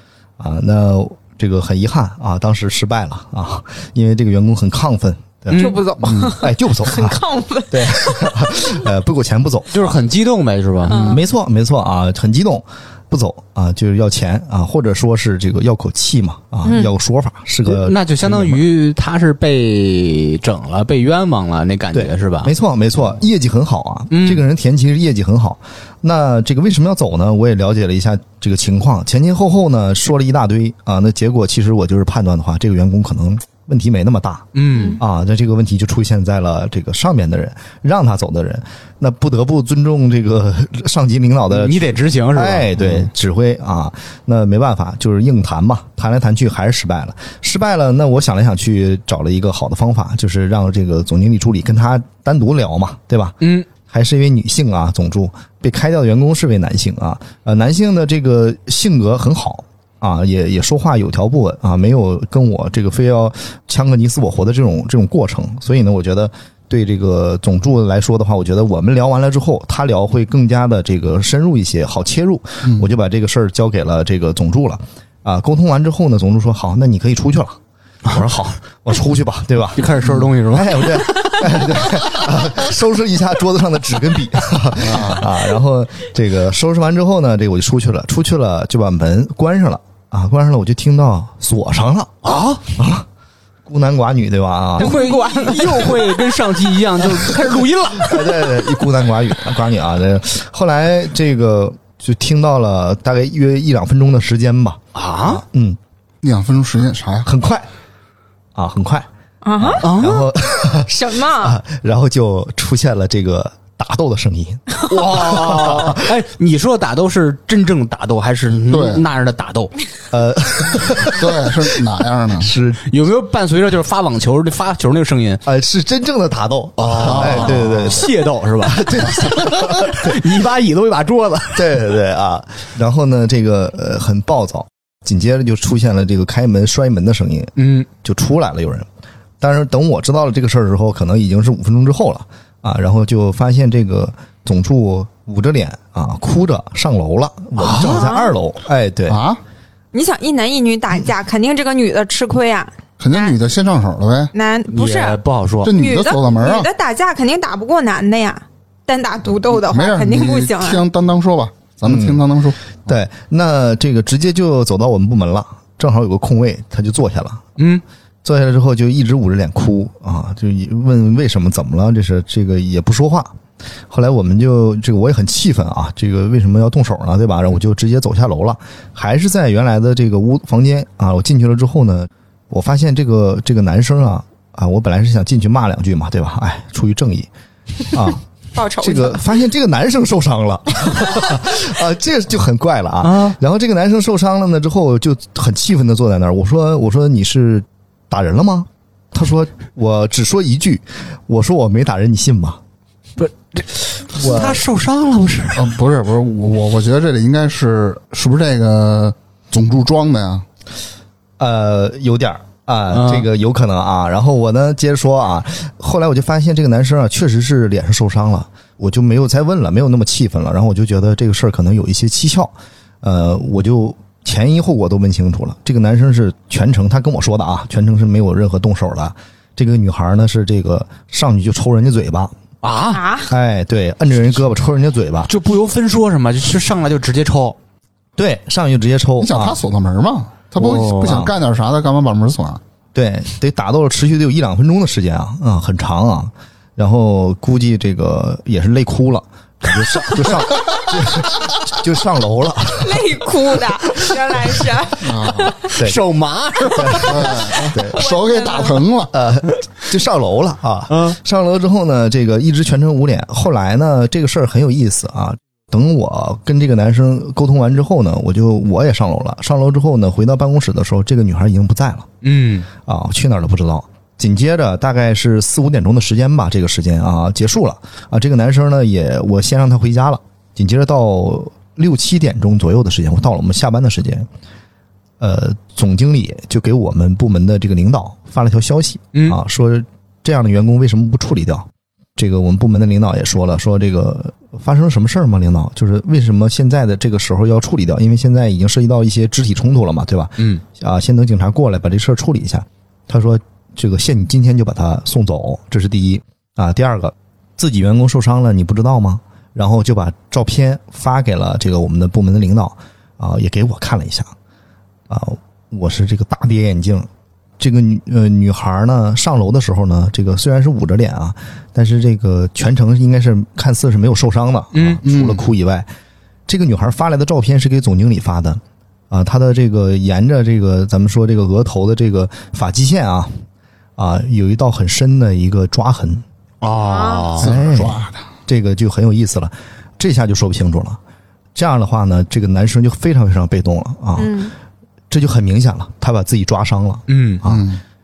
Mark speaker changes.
Speaker 1: 啊。那这个很遗憾啊，当时失败了啊，因为这个员工很亢奋，对吧
Speaker 2: 就不走，
Speaker 1: 嗯哎，就不走，
Speaker 2: 很
Speaker 1: 啊
Speaker 2: 亢奋。
Speaker 1: 对，呃，不给我钱不走，
Speaker 3: 就是很激动呗，是吧？
Speaker 1: 嗯，没错，没错啊，很激动，不走啊，就是要钱啊，或者说是这个要口气嘛啊，要个说法，是个
Speaker 3: 嗯那就相当于他是被整了，被冤枉了，那感觉
Speaker 1: 对
Speaker 3: 是吧？
Speaker 1: 没错，没错，业绩很好啊，
Speaker 3: 嗯
Speaker 1: 这个人田其实业绩很好，那这个为什么要走呢？我也了解了一下这个情况，前前后后呢说了一大堆啊，那结果其实我就是判断的话，这个员工可能问题没那么大，
Speaker 3: 嗯，
Speaker 1: 啊，那这个问题就出现在了这个上面的人，让他走的人，那不得不尊重这个 上级领导的
Speaker 3: 你得执行是吧？嗯
Speaker 1: 哎，对，指挥啊，那没办法，就是硬谈嘛，谈来谈去还是失败了。失败了，那我想来想去，找了一个好的方法，就是让这个总经理助理跟他单独聊嘛，对吧？
Speaker 3: 嗯，
Speaker 1: 还是因为女性啊，总助被开掉的员工是位男性啊，呃，男性的这个性格很好。啊，也也说话有条不紊啊，没有跟我这个非要枪个你死我活的这种这种过程，所以呢，我觉得对这个总助来说的话，我觉得我们聊完了之后，他聊会更加的这个深入一些，好切入。我就把这个事儿交给了这个总助了。啊，沟通完之后呢，总助说好，那你可以出去了。我说好，我出去吧，对吧？
Speaker 3: 就开始收拾东西是吧？
Speaker 1: 哎，我对，哎对、啊收拾一下桌子上的纸跟笔 啊，然后这个收拾完之后呢，这个我就出去了，出去了就把门关上了啊，关上了我就听到锁上了啊啊，孤男寡女对吧啊？
Speaker 3: 会 又会跟上期一样，就开始录音了。
Speaker 1: 对对对，孤男寡女寡女啊，这后来这个就听到了大概约一两分钟的时间吧，
Speaker 3: 啊
Speaker 1: 嗯，
Speaker 4: 一两分钟时间 啥呀？
Speaker 1: 很快啊，很快，
Speaker 2: 啊哈，
Speaker 3: 啊！
Speaker 1: 然后
Speaker 2: 什么？
Speaker 1: 然后就出现了这个打斗的声音。
Speaker 3: 哇！ 哎，你说的打斗是真正打斗还是
Speaker 4: 对
Speaker 3: 那样的打斗？
Speaker 4: 对，是哪样呢？
Speaker 1: 是
Speaker 3: 有没有伴随着就是发网球、发球那个声音？
Speaker 1: 呃，是真正的打斗啊！ 哎，对对对
Speaker 3: 械斗是吧？ 对，一把椅子，一把桌子。
Speaker 1: 对对对啊！然后呢，这个呃很暴躁，紧接着就出现了这个开门摔门的声音，
Speaker 3: 嗯，
Speaker 1: 就出来了有人。但是等我知道了这个事儿之后，可能已经是五分钟之后了啊，然后就发现这个总助捂着脸啊，哭着上楼了。我们正好在二楼，哎，对，
Speaker 4: 啊，
Speaker 2: 你想一男一女打架，肯定这个女的吃亏啊。
Speaker 4: 肯定女的先上手了呗。
Speaker 2: 男不是
Speaker 3: 也不好说
Speaker 4: 这。
Speaker 2: 女
Speaker 4: 的锁了门啊
Speaker 2: 女，的打架肯定打不过男的呀。单打独斗的
Speaker 4: 没
Speaker 2: 话，
Speaker 4: 事，
Speaker 2: 哎肯定不行
Speaker 4: 你
Speaker 2: 啊。
Speaker 4: 听当当说吧，咱
Speaker 1: 嗯
Speaker 4: 们听当当说。
Speaker 1: 对，那这个直接就走到我们部门了，正好有个空位，他就坐下了。
Speaker 3: 嗯，
Speaker 1: 坐下来之后就一直捂着脸哭啊，就一问为什么怎么了，这是这个也不说话。后来我们就这个我也很气愤啊，这个为什么要动手呢，对吧？然后我就直接走下楼了，还是在原来的这个屋房间啊。我进去了之后呢，我发现这个这个男生啊啊，我本来是想进去骂两句嘛，对吧？哎，出于正义啊，
Speaker 2: 报仇去
Speaker 1: 这
Speaker 2: 了
Speaker 1: 个发现这个男生受伤了， 啊，这个就很怪了啊。
Speaker 3: 啊
Speaker 1: 然后这个男生受伤了呢之后，就很气愤的坐在那儿。我说：“我说你是打人了吗？”他说：“我只说一句，我说我没打人，你信吗
Speaker 3: 不，这
Speaker 1: 我
Speaker 3: 他受伤了不是？
Speaker 4: 嗯，不是不是，我我我觉得这里应该是是不是这个总助装的呀？？”
Speaker 1: 呃，有点儿。啊
Speaker 4: 嗯
Speaker 3: 啊，
Speaker 1: 这个有可能啊。然后我呢，接着说啊，后来我就发现这个男生啊，确实是脸上受伤了，我就没有再问了，没有那么气愤了。然后我就觉得这个事儿可能有一些蹊跷，呃，我就前因后果都问清楚了。这个男生是全程他跟我说的啊，全程是没有任何动手的。这个女孩呢是这个上去就抽人家嘴巴，
Speaker 3: 啊，
Speaker 2: 啊！
Speaker 1: 哎，对，摁着人家胳膊抽人家嘴巴，
Speaker 3: 就不由分说什么，就就上来就直接抽。
Speaker 1: 对，上去就直接抽
Speaker 4: 你想他
Speaker 1: 啊，
Speaker 4: 锁的门吗？他不
Speaker 3: 哦
Speaker 4: 不想干点啥，他干嘛把门锁啊？
Speaker 1: 对，得打斗了持续得有一两分钟的时间啊，啊、很长啊。然后估计这个也是累哭了，就上就上 就就上楼了，
Speaker 2: 累哭 的，原来是
Speaker 1: 对
Speaker 3: 手麻是吧？
Speaker 4: 手给打疼了。
Speaker 3: 哎
Speaker 1: 呃，就上楼了啊。上楼之后呢，这个一直全程捂脸。后来呢，这个事儿很有意思啊。等我跟这个男生沟通完之后呢，我就我也上楼了。上楼之后呢，回到办公室的时候，这个女孩已经不在了。
Speaker 3: 嗯，
Speaker 1: 啊，去哪儿都不知道。紧接着大概是四五点钟的时间吧，这个时间啊结束了啊。这个男生呢也我先让他回家了。紧接着到六七点钟左右的时间，我到了我们下班的时间，呃，总经理就给我们部门的这个领导发了条消息
Speaker 3: 嗯
Speaker 1: 啊，说这样的员工为什么不处理掉？这个我们部门的领导也说了，说这个发生了什么事儿吗？领导就是为什么现在的这个时候要处理掉？因为现在已经涉及到一些肢体冲突了嘛，对吧？
Speaker 3: 嗯，
Speaker 1: 啊，先等警察过来把这事儿处理一下。他说，这个限你今天就把他送走，这是第一啊。第二个，自己员工受伤了，你不知道吗？然后就把照片发给了这个我们的部门的领导啊，也给我看了一下啊。我是这个大跌眼镜，这个女呃女孩呢上楼的时候呢，这个虽然是捂着脸啊，但是这个全程应该是看似是没有受伤的，
Speaker 3: 嗯
Speaker 1: 啊，除了哭以外，这个女孩发来的照片是给总经理发的，啊，她的这个沿着这个咱们说这个额头的这个发际线啊，啊，有一道很深的一个抓痕，
Speaker 3: 哦，
Speaker 4: 自个儿抓的，
Speaker 1: 哎这个就很有意思了，这下就说不清楚了。这样的话呢，这个男生就非常非常被动了啊，
Speaker 2: 嗯，
Speaker 1: 这就很明显了，他把自己抓伤了。
Speaker 3: 嗯
Speaker 1: 啊，